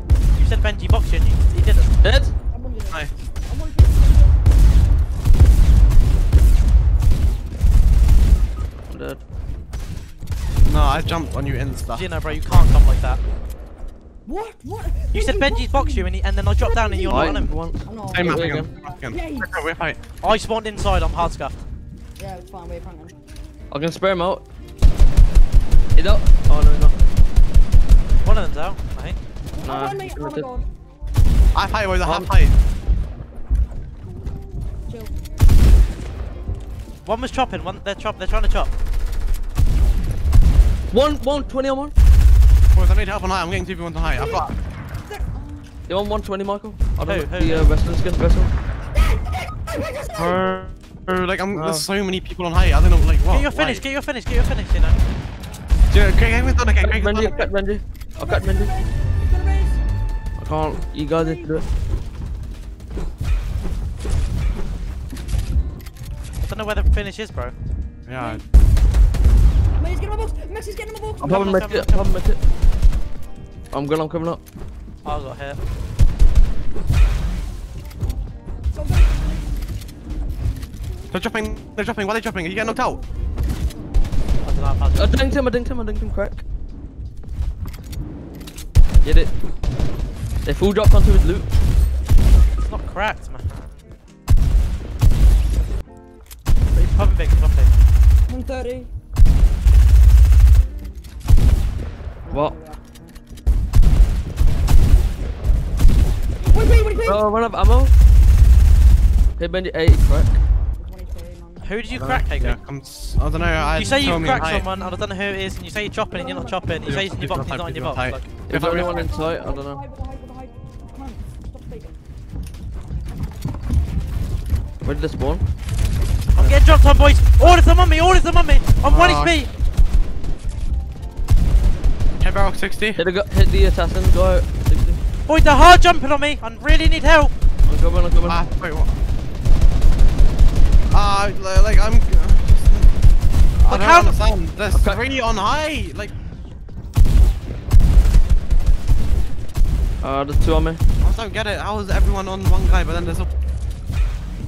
You said Benjy boxed you and you, he didn't. Dead? I'm on you. Hi. I'm on you. I'm dead. No, I jumped on you insta. Zeno, bro, you can't come like that. What? What? You said Benjy's boxed you and, he, and then I dropped down and you're not I on him. once. I know. Same map again. again. We're fight. I spawned inside, I'm hard scuffed. Yeah, it's fine, wait, Franklin. I can spare him out. He's out. Oh no, he's not. One of them's out, I think. Nah, oh, mate. he Oh my did. god. Half height, boys, half Um, height. Chill. One was chopping, one they're chop they're trying to chop. One, one, 20 on one. Boys, I need help on height. I'm getting 2v1 on height. I've got. You want 120, Michael? I don't Who, know. who, The uh, who? wrestling skin vessel. Bro, bro, like, I'm, Oh. there's so many people on height. I don't know, like, what? Get your finish, why? get your finish, get your finish, you know. Dude, Craig, Craig was done again. Craig was Benjy, done I've cut Benjy. I've cut Benjy. He's can't. You guys need to do it. I don't know where the finish is, bro. Yeah. Max, get my box. Max is getting in my box. I'm popping on, my come. I'm popping my it. I'm good. I'm coming up. I got hit. Go, go. They're dropping. They're dropping. Why are they dropping? Are you getting knocked out? I don't know if I I dinked him. I dinked him. I dinked him. Crack. Get it. They full dropped onto his loot. It's not cracked, man. But he's popping big, he's popping big. 130. What? Wait, wait, wait, wait. Oh, run out of ammo. Hey, Benjy, 80 crack. 20k. Who did you crack, Yeah. I'm. s- I don't know. I You say you crack me height. someone, and I don't know who it is, and you say you're chopping and you're not chopping. You Yeah, say he's in your box, he's not in your box. Like, Is If there anyone in sight? I don't know. Hide with the hide with the hide. Come on, stop faking. Where did they spawn? I'm getting dropped on, boys. All of them on me, all of them on me. I'm 1 uh, Oh, HP. Head barrel 60. Hit the, hit the assassin. Go out. 60. Boys, they're hard jumping on me. I really need help. I'm coming. I'm coming. Ah, wait, what? Ah, li- like I'm. Just, I Look don't how- understand. There's Okay. three on high. Like, Uh, there's two on me. I just don't get it. How is everyone on one guy, but then there's a.